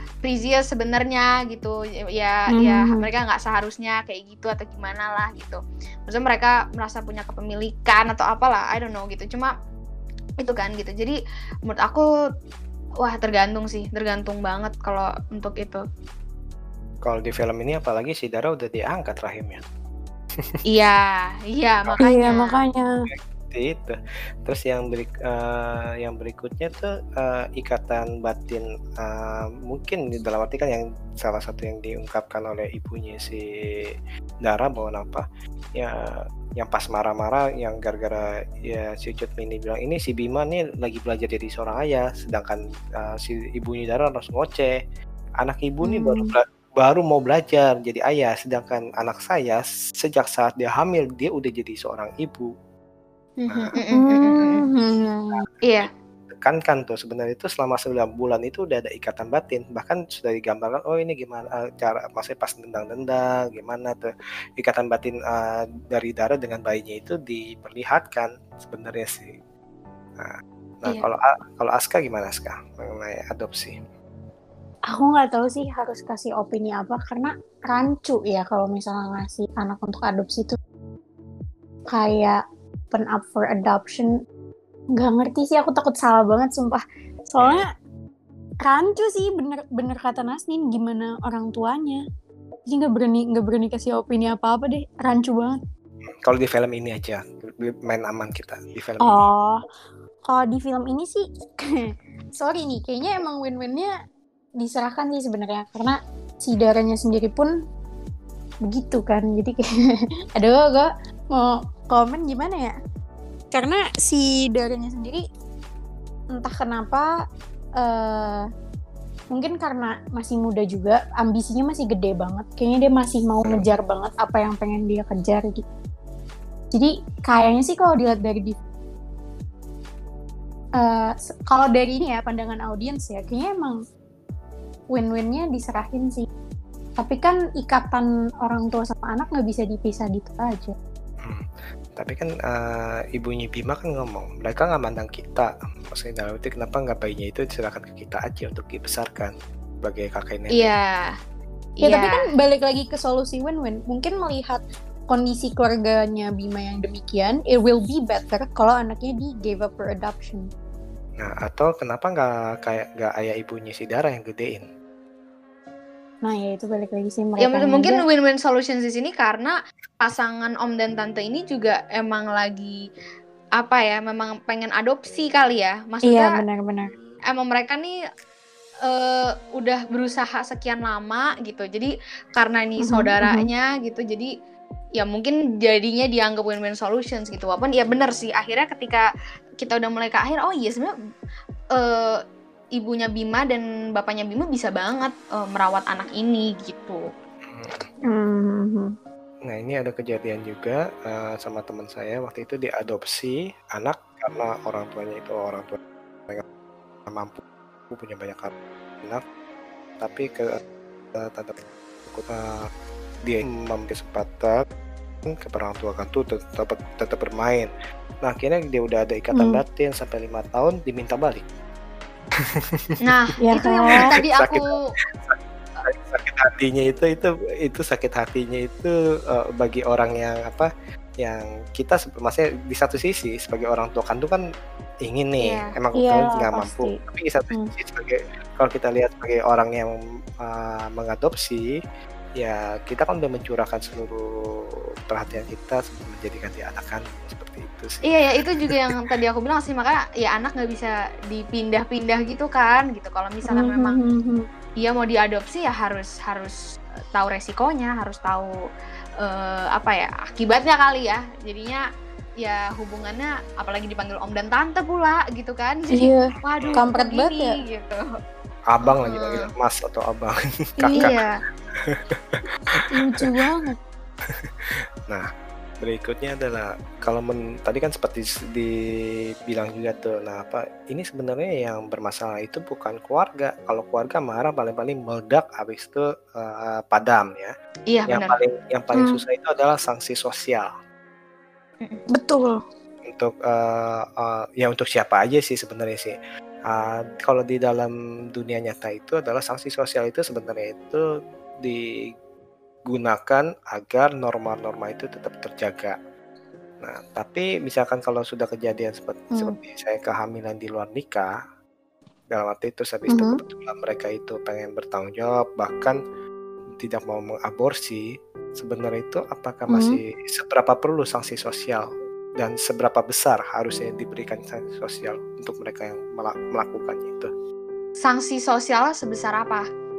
Prisia sebenarnya gitu ya ya Mhm. mereka nggak seharusnya kayak gitu atau gimana lah gitu. Maksudnya mereka merasa punya kepemilikan atau apalah I don't know gitu. Cuma itu kan gitu. Jadi menurut aku wah tergantung sih tergantung banget kalau untuk itu Kalau di film ini apalagi si Dara udah diangkat rahimnya. iya iya makanya Iya makanya. Itu. Terus yang berik, eh, yang berikutnya tuh eh, ikatan batin eh, mungkin di dalam arti kan yang salah satu yang diungkapkan oleh ibunya si Dara bahwa apa ya yang pas marah-marah yang gara-gara ya si Cut Mini bilang ini si Bima nih lagi belajar jadi seorang ayah sedangkan eh, si ibunya Dara harus ngoceh anak ibu nih baru Hmm. Baru mau belajar jadi ayah sedangkan anak saya sejak saat dia hamil dia udah jadi seorang ibu Mhm, Nah. Mhm. iya tekankan tuh sebenarnya itu selama 9 bulan itu udah ada ikatan batin bahkan sudah digambarkan oh ini gimana eh, cara maksudnya pas dendang-dendang gimana tuh ikatan batin eh, dari darah dengan bayinya itu diperlihatkan sebenarnya sih nah, nah Iya. kalau kalau Aska gimana Aska mengenai adopsi Aku nggak tahu sih harus kasih opini apa karena rancu ya kalau misalnya ngasih anak untuk adopsi itu kayak open up for adoption. Nggak ngerti sih aku takut salah banget sumpah. Soalnya rancu sih bener bener kata Nasnin gimana orang tuanya. Jadi nggak berani nggak berani kasih opini apa apa deh. Rancu banget. kalau di film ini aja main aman kita di film ini Oh, kalau di film ini sih sorry nih kayaknya emang win-winnya diserahkan sih sebenarnya. Karena si darahnya sendiri pun begitu kan. Jadi kayak aduh gue mau komen gimana ya? Karena si darahnya sendiri entah kenapa eh mungkin karena masih muda juga ambisinya masih gede banget. Kayaknya dia masih mau ngejar banget apa yang pengen dia kejar gitu. Jadi kayaknya sih kalau dilihat dari di se- kalau dari ini ya pandangan audiens ya kayaknya emang win-winnya diserahin sih tapi kan ikatan orang tua sama anak nggak bisa dipisah gitu aja Tapi kan eh, ibunya Bima kan ngomong, mereka nggak mandang kita. Maksudnya dalam arti kenapa nggak bayinya itu diserahkan ke kita aja untuk dibesarkan sebagai kakek nenek. Iya. Ya Iya. tapi kan balik lagi ke solusi win-win. Mungkin melihat kondisi keluarganya Bima yang demikian, it will be better kalau anaknya di gave up for adoption. Nah, atau kenapa nggak kayak nggak ayah ibunya si Dara yang gedein? Nah ya itu balik lagi sih Ya mungkin juga- win-win solutions di sini karena pasangan om dan tante ini juga emang lagi apa ya, memang pengen adopsi kali ya. Iya Maksudnya benar-benar. emang mereka nih eh, udah berusaha sekian lama gitu. Jadi karena ini Mhm, saudaranya gitu, jadi ya mungkin jadinya dianggap win-win solutions gitu. Walaupun ya bener sih akhirnya ketika kita udah mulai ke akhir, oh iya sebenarnya eh, ibunya Bima dan bapaknya Bima bisa banget eh, merawat anak ini gitu. Mhm. Nah, ini ada kejadian juga eh, sama teman saya waktu itu diadopsi anak karena orang tuanya itu orang tua yang nggak mampu punya banyak anak, tapi ke tante eh, dia memberi kesempatan ke orang tua kan tuh tetap tetap bermain. Nah, akhirnya dia udah ada ikatan Hmm. batin sampai lima tahun diminta balik. Nah, Ya itu yang kan? tadi Sakit. aku sakit hatinya itu itu itu sakit hatinya itu eh, bagi orang yang apa yang kita maksudnya di satu sisi sebagai orang tua kandung kan ingin nih Iya. emang Iya, kita nggak mampu tapi di satu Hmm. sisi sebagai kalau kita lihat sebagai orang yang uh, mengadopsi ya kita kan udah mencurahkan seluruh perhatian kita sebelum menjadikan dia anak kandung seperti itu sih. Iya ya itu juga yang tadi aku bilang sih. Makanya ya anak nggak bisa dipindah-pindah gitu kan gitu. Kalau misalkan memang Mhm. dia mau diadopsi ya harus harus eh, tahu resikonya harus tahu eh, apa ya akibatnya kali ya. Jadinya ya hubungannya apalagi dipanggil om dan tante pula gitu kan. Jadi Iya. waduh Kampret banget ya. gitu abang lagi panggil mas atau abang kakak iya Lucu banget. Nah, berikutnya adalah kalau men, tadi kan seperti dibilang juga tuh, nah apa ini sebenarnya yang bermasalah itu bukan keluarga. Kalau keluarga marah paling-paling meledak, habis itu eh, padam ya. iya Yang benar paling yang paling Hmm. susah itu adalah sanksi sosial Betul. untuk eh, eh, ya untuk siapa aja sih sebenarnya sih. Ah, kalau di dalam dunia nyata itu adalah sanksi sosial itu sebenarnya itu digunakan agar norma-norma itu tetap terjaga. Nah, tapi misalkan kalau sudah kejadian seperti, Hmm. seperti saya kehamilan di luar nikah, dalam arti itu habis itu Mhm. kebetulan mereka itu pengen bertanggung jawab, bahkan tidak mau mengaborsi, sebenarnya itu apakah Mhm. masih seberapa perlu sanksi sosial dan seberapa besar harusnya diberikan sanksi sosial untuk mereka yang mela- melakukannya itu? sanksi sosialnya sebesar apa